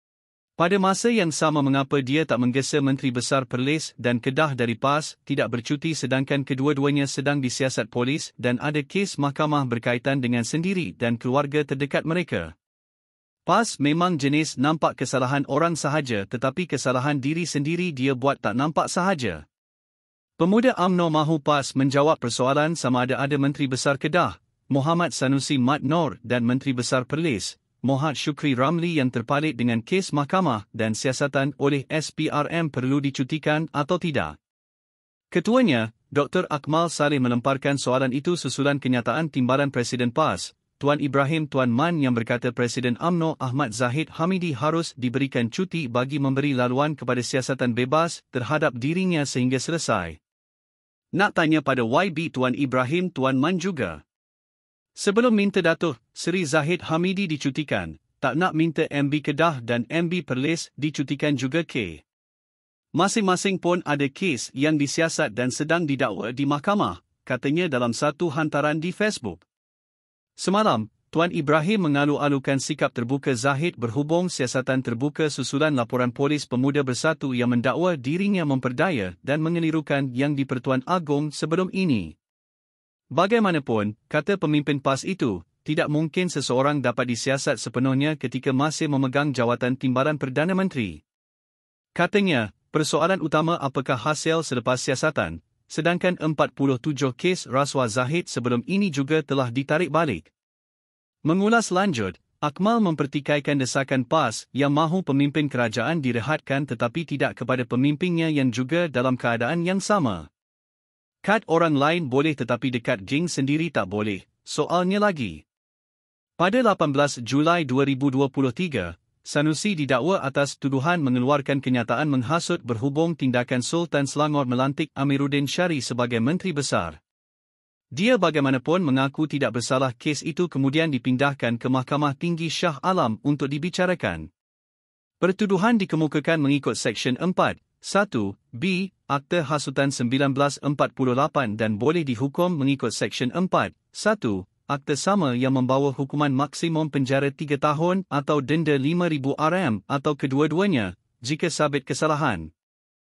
Pada masa yang sama mengapa dia tak menggesa Menteri Besar Perlis dan Kedah dari PAS tidak bercuti sedangkan kedua-duanya sedang disiasat polis dan ada kes mahkamah berkaitan dengan sendiri dan keluarga terdekat mereka. PAS memang jenis nampak kesalahan orang sahaja tetapi kesalahan diri sendiri dia buat tak nampak sahaja. Pemuda AMNO mahu PAS menjawab persoalan sama ada ada Menteri Besar Kedah, Muhammad Sanusi Mat Nor dan Menteri Besar Perlis, Mohad Shukri Ramli yang terpalit dengan kes mahkamah dan siasatan oleh SPRM perlu dicutikan atau tidak. Ketuanya, Dr. Akmal Saleh melemparkan soalan itu susulan kenyataan timbalan Presiden PAS, Tuan Ibrahim Tuan Man yang berkata Presiden AMNO Ahmad Zahid Hamidi harus diberikan cuti bagi memberi laluan kepada siasatan bebas terhadap dirinya sehingga selesai. Nak tanya pada YB Tuan Ibrahim Tuan Man juga. Sebelum minta Datuk Seri Zahid Hamidi dicutikan, tak nak minta MB Kedah dan MB Perlis dicutikan juga ke. Masing-masing pun ada kes yang disiasat dan sedang didakwa di mahkamah, katanya dalam satu hantaran di Facebook. Semalam, Tuan Ibrahim mengalu-alukan sikap terbuka Zahid berhubung siasatan terbuka susulan laporan polis pemuda bersatu yang mendakwa dirinya memperdaya dan mengelirukan yang di Pertuan Agong sebelum ini. Bagaimanapun, kata pemimpin PAS itu, tidak mungkin seseorang dapat disiasat sepenuhnya ketika masih memegang jawatan timbalan Perdana Menteri. Katanya, persoalan utama apakah hasil selepas siasatan, sedangkan 47 kes rasuah Zahid sebelum ini juga telah ditarik balik. Mengulas lanjut, Akmal mempertikaikan desakan PAS yang mahu pemimpin kerajaan direhatkan tetapi tidak kepada pemimpinnya yang juga dalam keadaan yang sama. Kad orang lain boleh tetapi dekat geng sendiri tak boleh, soalnya lagi. Pada 18 Julai 2023, Sanusi didakwa atas tuduhan mengeluarkan kenyataan menghasut berhubung tindakan Sultan Selangor melantik Amiruddin Syari sebagai Menteri Besar. Dia bagaimanapun mengaku tidak bersalah kes itu kemudian dipindahkan ke Mahkamah Tinggi Shah Alam untuk dibicarakan. Pertuduhan dikemukakan mengikut Seksyen 4, 1, B, Akta Hasutan 1948 dan boleh dihukum mengikut Seksyen 4, 1, Akta sama yang membawa hukuman maksimum penjara 3 tahun atau denda 5,000 RM atau kedua-duanya, jika sabit kesalahan.